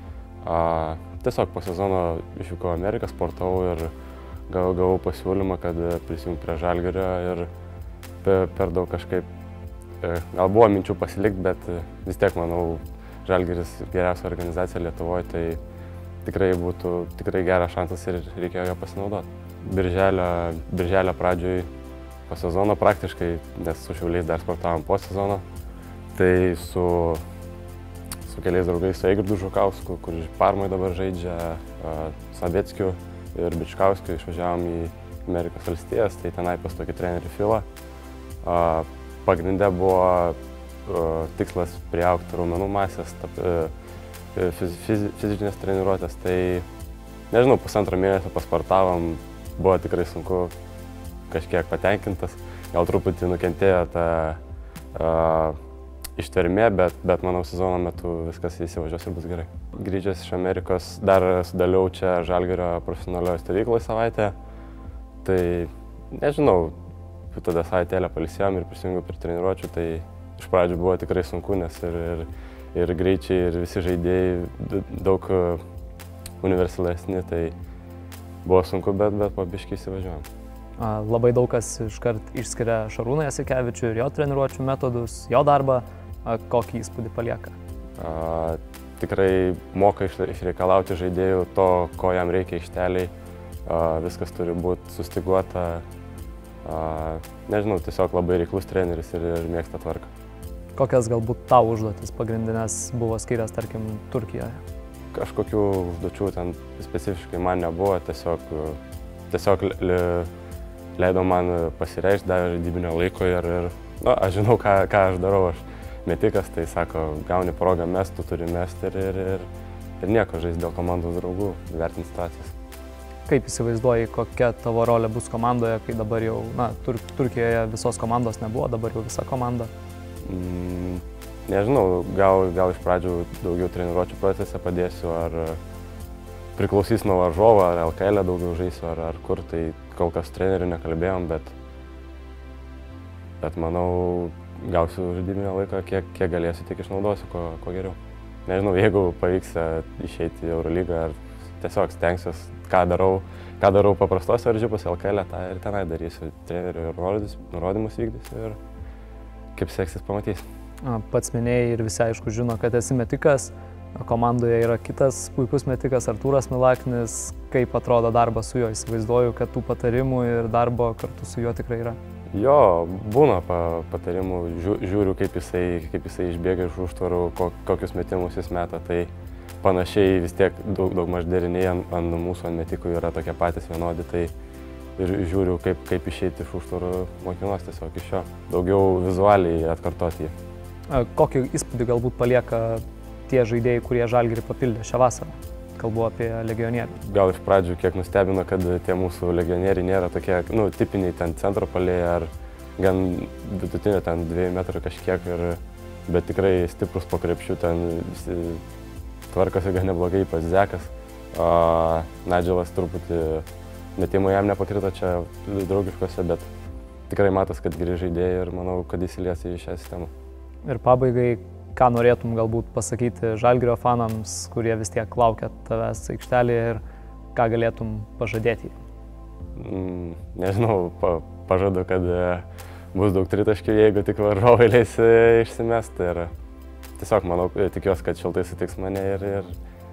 A, tiesiog po sezono išvykau Ameriką, sportavau ir gavau, gavau pasiūlymą, kad prisijungti prie Žalgerio ir per, per daug kažkaip, e, gal buvo minčių pasilikti, bet vis tiek manau, Žalgeris geriausia organizacija Lietuvoje, tai tikrai būtų tikrai geras šansas ir reikėjo jo pasinaudoti. Birželio, birželio pradžioj po sezono praktiškai, nes su šiauliais dar sportavom po sezono. Tai su, su keliais draugais, su Eigirdu Žukausku, kur Parmai dabar žaidžia, Sabetskiu ir Bičkauskiu išvažiavom į Amerikos valstijas, tai tenai pas tokį trenerių filą. Pagrindė buvo tikslas prieaukti raumenų masės, e, e, fizinės treniruotės, tai nežinau, pusantrą mėnesio paspartavom, buvo tikrai sunku, kažkiek patenkintas, gal truputį nukentėjo ta uh, ištvermė, bet, bet manau sezono metu viskas įsivažiuos ir bus gerai. Grįžęs iš Amerikos dar sudaliau čia Žalgerio profesionalioje stovykloje savaitę, tai nežinau, tada savaitėlę palisėjom ir prisijungiau prie treniruočių, tai iš pradžių buvo tikrai sunku, nes ir, ir, ir greičiai, ir visi žaidėjai daug universalesni, tai buvo sunku, bet, bet pabiškiai įsivažiuojam. Labai daug kas iškart išskiria Šarūną Jasikevičių ir jo treniruočio metodus, jo darbą. Kokį įspūdį palieka? A, tikrai moka išreikalauti žaidėjų to, ko jam reikia išteliai. A, viskas turi būti sustiguota. A, nežinau, tiesiog labai reiklus treneris ir, ir mėgsta tvarką. Kokias galbūt tau užduotis pagrindinės buvo skirias, tarkim, Turkijoje? Kažkokių užduočių ten specifiškai man nebuvo, tiesiog, tiesiog li, leido man pasireikšti, davė žaidybinio laiko ir, ir nu, aš žinau, ką, ką aš darau. Aš metikas, tai sako, gauni progą mest, tu turi mesti ir, ir, ir, ir nieko žaisti dėl komandos draugų, vertinti situacijas. Kaip įsivaizduoji, kokia tavo rolė bus komandoje, kai dabar jau, na, Tur Turkijoje visos komandos nebuvo, dabar jau visa komanda? Mm, nežinau, gal, gal iš pradžių daugiau treniruočio procese padėsiu, ar priklausys nuo varžovo, ar LKL e daugiau žaisiu, ar, ar kur, tai kol kas trenerių nekalbėjom, bet, bet manau, gausiu žaidybinio laiko, kiek, kiek galėsiu, tik išnaudosiu, ko, ko geriau. Nežinau, jeigu pavyks e, išeiti į Eurolygą, ar tiesiog stengsiuosi, ką darau, ką darau paprastos varžybos LKL, e, tą ir tenai darysiu, trenerių nurodymus vykdysiu ir kaip seksis pamatys. Pats minėjai ir visi aišku žino, kad esi metikas, Komandoje yra kitas puikus metikas Artūras Milaknis. Kaip atrodo darbas su juo? Įsivaizduoju, kad tų patarimų ir darbo kartu su juo tikrai yra. Jo, būna pa, patarimų, žiūriu, kaip jisai, kaip jisai išbėga iš užtvarų, kokius metimus jis meta. Tai panašiai vis tiek daug, daug maž deriniai ant, ant mūsų ant metikų yra tokie patys vienodi. Tai ir žiūriu, kaip, kaip išeiti iš užtvarų mokinos tiesiog iš jo. Daugiau vizualiai atkartoti jį. Kokį įspūdį galbūt palieka tie žaidėjai, kurie žalgerį papildė šią vasarą. Kalbu apie legionierių. Gal iš pradžių kiek nustebino, kad tie mūsų legionieriai nėra tokie, nu, tipiniai ten centro palėjai ar gan vidutinio ten dviejų metrų kažkiek, ir, bet tikrai stiprus po krepšių, ten tvarkosi gan neblogai, pas Zekas. Nadželas truputį metimų jam nepakrito čia draugiškose, bet tikrai matas, kad geri žaidėjai ir manau, kad įsilies į šią sistemą. Ir pabaigai, ką norėtum galbūt pasakyti žalgrio fanams, kurie vis tiek laukia tavęs aikštelėje ir ką galėtum pažadėti? Mm, nežinau, pa, pažadu, kad e, bus daug tritaškių, jeigu tik varžovai leis e, išsimesti. Ir tiesiog manau, tikiuosi, kad šiltai sutiks mane ir, ir